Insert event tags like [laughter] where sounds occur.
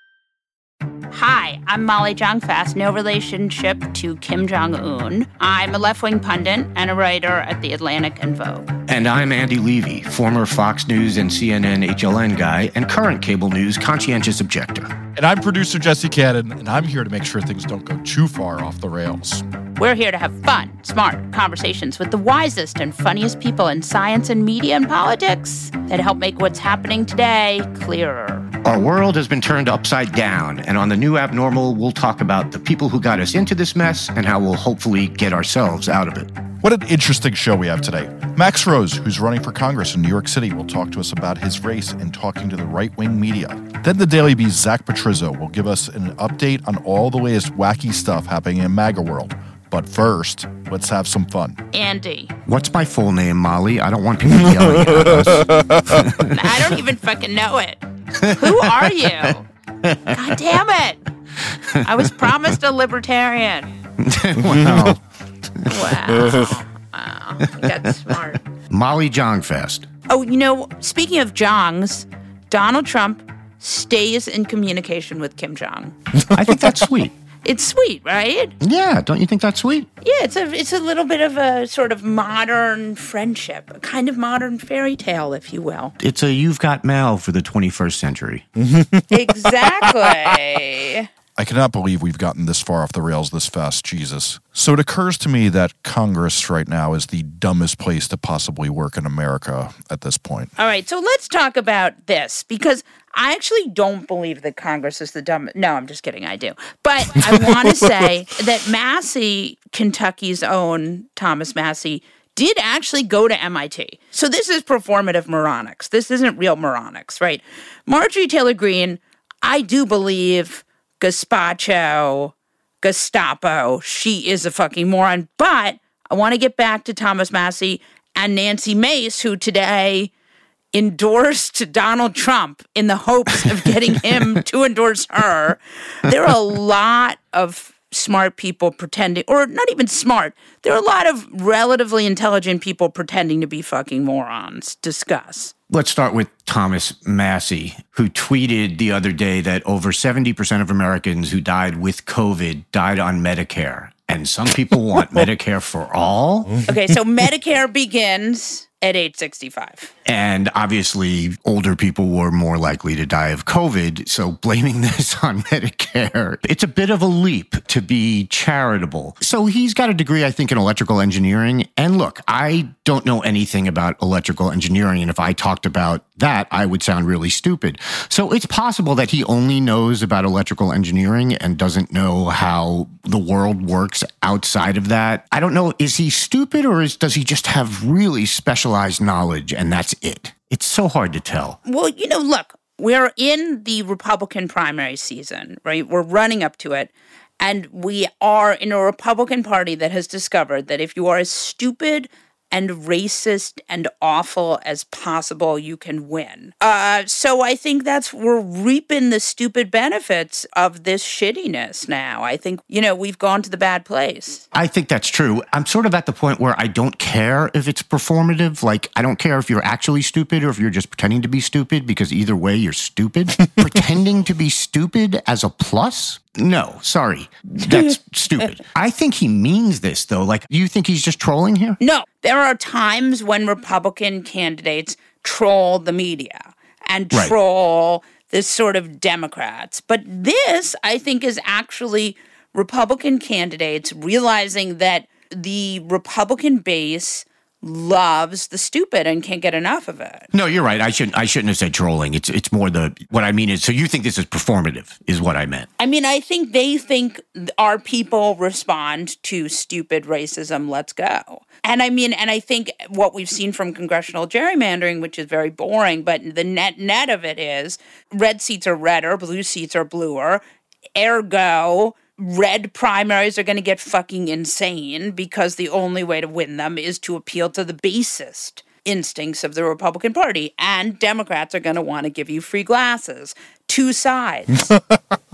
Hi, I'm Molly Jong-Fast, no relationship to Kim Jong Un. I'm a left wing pundit and a writer at The Atlantic and Vogue. And I'm Andy Levy, former Fox News and CNN HLN guy and current cable news conscientious objector. And I'm producer Jesse Cannon, and I'm here to make sure things don't go too far off the rails. We're here to have fun, smart conversations with the wisest and funniest people in science and media and politics that help make what's happening today clearer. Our world has been turned upside down, and on the new abnormal, we'll talk about the people who got us into this mess and how we'll hopefully get ourselves out of it. What an interesting show we have today. Max Rose, who's running for Congress in New York City, will talk to us about his race and talking to the right wing media. Then the Daily Beast Zach Petrizzo will give us an update on all the latest wacky stuff happening in MAGA world. But first, let's have some fun. Andy. What's my full name, Molly? I don't want people yelling at us. [laughs] I don't even fucking know it. Who are you? God damn it. I was promised a libertarian. [laughs] wow. Wow. Wow. That's smart. Molly Jong-Fast. Oh, you know, speaking of Jongs, Donald Trump stays in communication with Kim Jong. I think that's sweet. It's sweet, right? Yeah, don't you think that's sweet? Yeah, it's a it's a little bit of a sort of modern friendship, a kind of modern fairy tale, if you will. It's a you've got mail for the 21st century. exactly. [laughs] I cannot believe we've gotten this far off the rails this fast, Jesus. So it occurs to me that Congress right now is the dumbest place to possibly work in America at this point. All right, so let's talk about this because I actually don't believe that Congress is the dumb. No, I'm just kidding. I do. But I [laughs] want to say that Massie, Kentucky's own Thomas Massie, did actually go to MIT. So this is performative moronics. This isn't real moronics, right? Marjorie Taylor Greene, I do believe gazpacho, Gestapo. She is a fucking moron. But I want to get back to Thomas Massie and Nancy Mace, who today endorsed Donald Trump in the hopes of getting him [laughs] to endorse her. There are a lot of smart people pretending, or not even smart, there are a lot of relatively intelligent people pretending to be fucking morons. Discuss. Let's start with Thomas Massie, who tweeted the other day that over 70% of Americans who died with COVID died on Medicare. And some people want [laughs] Medicare for all. Okay, so Medicare begins at age 65. And obviously, older people were more likely to die of COVID. So, blaming [laughs] this on Medicare, it's a bit of a leap to be charitable. So, he's got a degree, I think, in electrical engineering. And look, I don't know anything about electrical engineering. And if I talked about that, I would sound really stupid. So, it's possible that he only knows about electrical engineering and doesn't know how the world works outside of that. I don't know. Is he stupid or is, does he just have really specialized knowledge and that's it? It's so hard to tell. Well, you know, look, we're in the Republican primary season, right? We're running up to it. And we are in a Republican Party that has discovered that if you are as stupid and racist and awful as possible, you can win. Uh, so I think that's we're reaping the stupid benefits of this shittiness now. I think you know we've gone to the bad place. I think that's true. I'm sort of at the point where I don't care if it's performative. Like I don't care if you're actually stupid or if you're just pretending to be stupid because either way you're stupid. [laughs] pretending to be stupid as a plus no, sorry. That's [laughs] stupid. I think he means this, though. Like, you think he's just trolling here? No, there are times when Republican candidates troll the media and Right. troll this sort of Democrats. But this, I think, is actually Republican candidates realizing that the Republican base loves the stupid and can't get enough of it. No, you're right. I shouldn't. I shouldn't have said trolling. It's it's more the what I mean is. So you think this is performative? Is what I meant. I mean, I think they think our people respond to stupid racism. Let's go. And I mean, and I think what we've seen from congressional gerrymandering, which is very boring, but the net net of it is red seats are redder, blue seats are bluer. Ergo, red primaries are going to get fucking insane because the only way to win them is to appeal to the basest instincts of the Republican Party. And Democrats are going to want to give you free glasses. Two sides. [laughs]